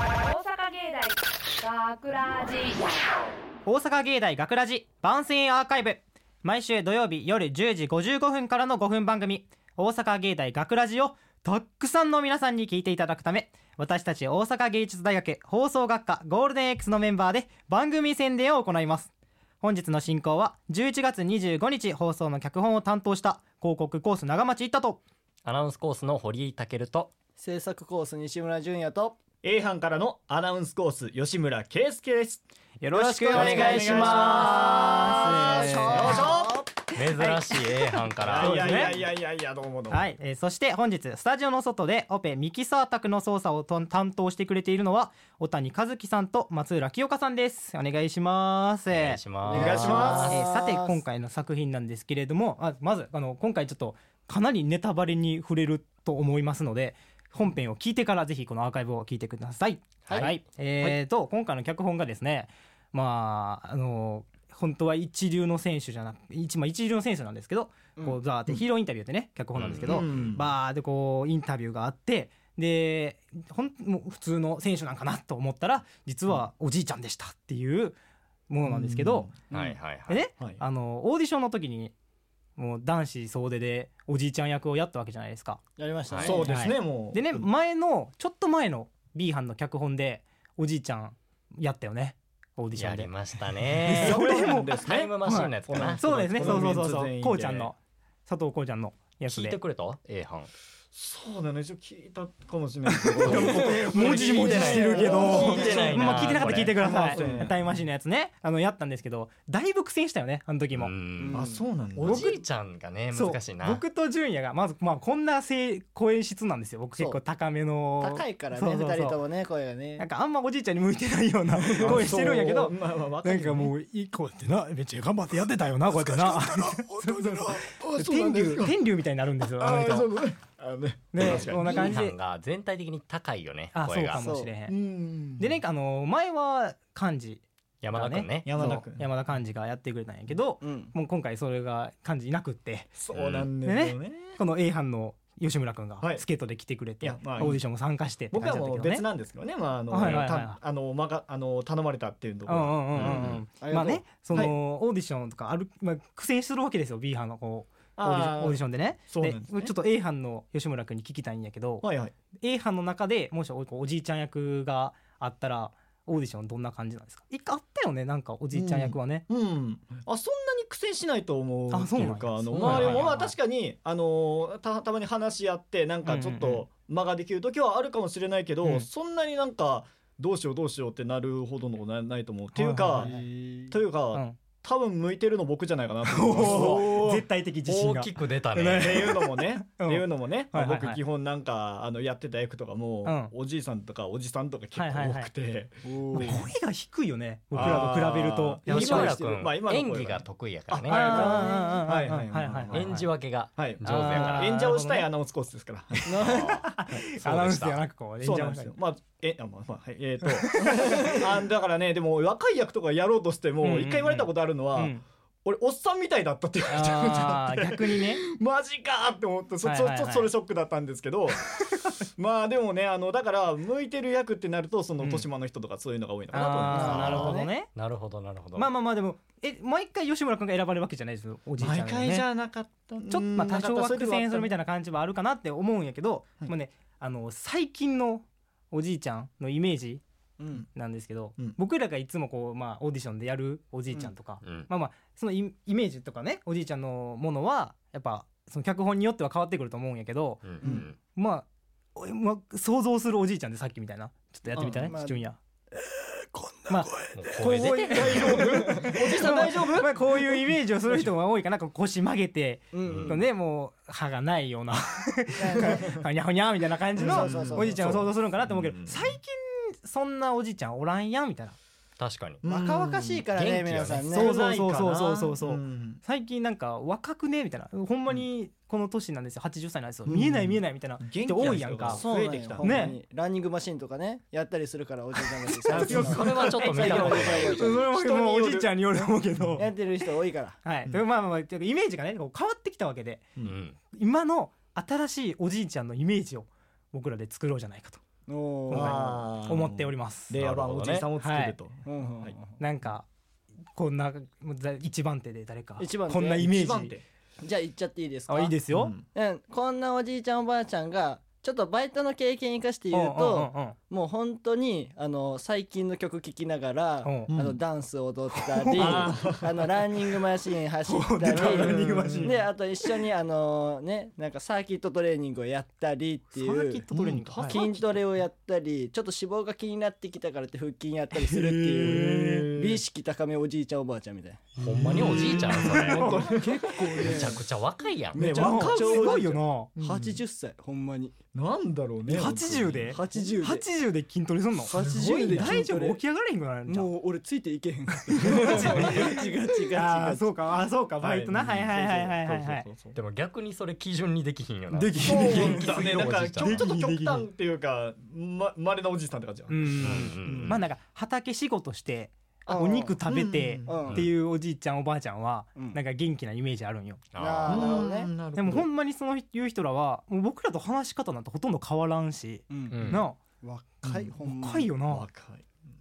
大学ラジ大阪芸大学ラジ番宣アーカイブ毎週土曜日夜10時55分からの5分番組「大阪芸大学ラジをたっくさんの皆さんに聞いていただくため私たち大阪芸術大学放送学科ゴールデン X のメンバーで番組宣伝を行います本日の進行は11月25日放送の脚本を担当した広告コース長町一太とアナウンスコースの堀井健と制作コース西村淳也と A 班からのアナウンスコース吉村圭介ですよろしくお願いしまよいすしょ珍しい A 班かいらやいやいやいやいやどうもどうも、はい、えーそして本日スタジオの外でオペミキサー宅の操作をと担当してくれているのは小谷和樹さんと松浦清香さんですお願いしますお願いしますお願いしますえーさて今回の作品なんですけれどもあまずあの今回ちょっとかなりネタバレに触れると思いますので本編を聞いてからぜひこのアーカイブを聞いてください。はいえーと、今回の脚本がですねまああの本当は一流の選手じゃなく一,、まあ、一流の選手なんですけど、こうザーってヒーローインタビューってね、脚本なんですけど、うんバーでこうインタビューがあってでほんもう普通の選手なんかなと思ったら実はおじいちゃんでしたっていうものなんですけど、はいはいではいね、はいあのオーディションの時にもう男子総出でおじいちゃん役をやったわけじゃないですかやりましたね、はいそうですね、もうでね前のちょっと前の B 班の脚本でおじいちゃんやったよねオーディショやンでりましたねそれもそうなんですタイねムマシンのやつかはないそうですねこそのうそうそうメそうンツ全員でこうちゃんの佐藤こうちゃんのやつ聞いてでくれた A 班そうだねちょっと聞いたかもしれないです けどもじもじしてるけど聞いてないなまあ、聞いてなかったら聞いてくださこれいタイムマシンのやつねあのやったんですけどだいぶ苦戦したよねあの時も。うんあそうなんだおじいちゃんがねそう難しいな僕と純也がまず、まあ、こんな声声質なんですよ僕結構高めの高いからねそうそうそう二人ともね声がねなんかあんまおじいちゃんに向いてないような 声してるんやけそうど。まあまあわなるんかもういいこうやってなめっちゃ頑張ってやってたよなこうやってなそうそうそうそうな天んです竜か天竜みたいになるんですよああのーそう人そうあのねね確かにこんな感じ B で班が全体的に高いよねあそ声うかがもしれへうんんでねあの前は漢字山田君ね山田そ君う山田漢字がやってくれたんやけどうんもう今回それが漢字いなくってそうなんですよねこの A 班の吉村くんがはい助っ人で来てくれていオやーまあディションも参加してって僕感はじだったもけうどね別なんですけどねまああのはいはいはいはいたあのまかあの頼まれたっていうとこうんうろんうんうんうありがとうまあねその、オーディションとかある、まあ、苦戦するわけですよ B 班のこうオーディションあーオーディションでねそうなんですねちょっと A 班の吉村君に聞きたいんやけど、はいはい A 班の中でもしおおじいちゃん役があったらオーディションどんな感じなんですか一回あったよねなんかおじいちゃん役はね、うん、あそんなに苦戦しないと思うあってそういなんやうかあのそうなんや周りもまあ確かにあのたたまに話し合ってなんかちょっうんうんうんと間ができる時はあるかもしれないけど、うんそんなになんかどうしようどうしようってなるほどのことなないと思う。っていうか、はいはいというか、うん多分向いてるの僕じゃないかなとお思ーう。絶対的自信大がきく出たっねていうのも ね、うんっていうのもね、はいはいはい僕基本なんかあのやってた役とかも、おじいさんとかおじさんとか結構多くて、お声ーが低いよね僕らと比べるとあー吉村君まあ今の声演は技が得意やからねあああーはいはいはいはいはい演じ分けがはい、上手やからあー演者をしたいアナウンスコースですから。そアうナウでンしスではたなくこう演そう者なんをでしすたよ。まあ、え、あ、まあ、まあ、はい、えっ、と。あ、だからね、でも、若い役とかやろうとしてうんうんも、うん一回言われたことあるのは、うん俺、おっさんみたいだったって言われちゃあうー逆にねマジかーって思って、そ、はいちはいょはいちょっとそれショックだったんですけど。まあ、でもね、あの、だから、向いてる役ってなると、その、うん豊島の人とか、そういうのが多いのかなと思います。 あーなるほどなねなるほどなるほどまあまあまあでもえ毎回吉村君が選ばれるわけじゃないですよおじいちゃんがね毎回じゃなかった。ちょちょっとまあ多少は苦戦するみたいいな感じはあるかなって思うんやけど、はいもうねあの最近のおじいちゃんのイメージうんなんですけど、うん僕らがいつもこう、まあ、オーディションでやるおじいちゃんとか、うんまあまあそのイイメージとかねおじいちゃんのものはやっぱその脚本によっては変わってくると思うんやけどうんうんまあおまあ、想像するおじいちゃんでさっきみたいなちょっとやってみたね、うんまあシチュンや。もう声出てるおじいさん大丈夫、まあ、こういうイメージをする人が多いかなこう腰曲げて、うんねもう歯がないような だよねふにゃふにゃみたいな感じそのうそうそうおじいちゃんを想像するんかなと思うけどうん最近そんなおじいちゃんおらんやんみたいな確かに 若々しいからね元気よね皆さんねそうそうそうそうそうそうそううん最近なんか若くねみたいなほんまにこの年なんですよ80歳なんですようん見えない見えないみたいな元気人多いやんかな人が増えてきたそうなんよほんまにランニングマシンとかねやったりするからおじいちゃんが あそうそれはちょっと見たことないそれは人にもうよるおじいちゃんによると思うけどやってる人多いからはいうんでまあまあまあというかイメージがねこう変わってきたわけでうん今の新しいおじいちゃんのイメージを僕らで作ろうじゃないかとおー今回のああー思っておりますレイヤー版おじいさんを作ると。うんうんうんはいなんかこんなもうざ一番手で誰か一番手こんなイメ一番ージ手じゃあ行っちゃっていいですかあいいですよよ、うん、こんなおじいちゃんおばあちゃんがちょっとバイトの経験生かして言うと、んうんもう本当にあの最近の曲聴きながら、うんあのダンス踊ったりああ のランニングマシーン走った出りたランニングマシーンであと一緒にあのねなんかサーキットトレーニングをやったりっていサーうキットトレーニング、はい筋トレをやったりちょっと脂肪が気になってきたからって腹筋やったりするっていう美意識高めおじいちゃんおばあちゃんみたいなほんまにおじいちゃんそれ本当に結構めちゃくちゃ若いやんねねちゃ若いちゃすごいようん80歳ほんまになんだろうね。な80で80で80で筋トレすんの80で大筋丈トレ夫起き上がれへんくなるんじゃんもう俺ついていけへんかったガチガチあガあチガチそうかあそうかバイトな、ははいい、はいはいはいはいはいでも逆にそれ基準にできひんよなできひんできひん元気だね。なんかちょ元ち気ょっと極端っていうか、ま稀なおじいさんって感じだうん、うんまあなんか畑仕事してあー お肉食べてうっんていうおじいちゃんおばあちゃんはうんなんか元気なイメージあるんよなああなるほどねでもほんまにそのいう人らはもう僕らと話し方なんてほとんど変わらんし、うーうんんな若いほんま若いよな若い。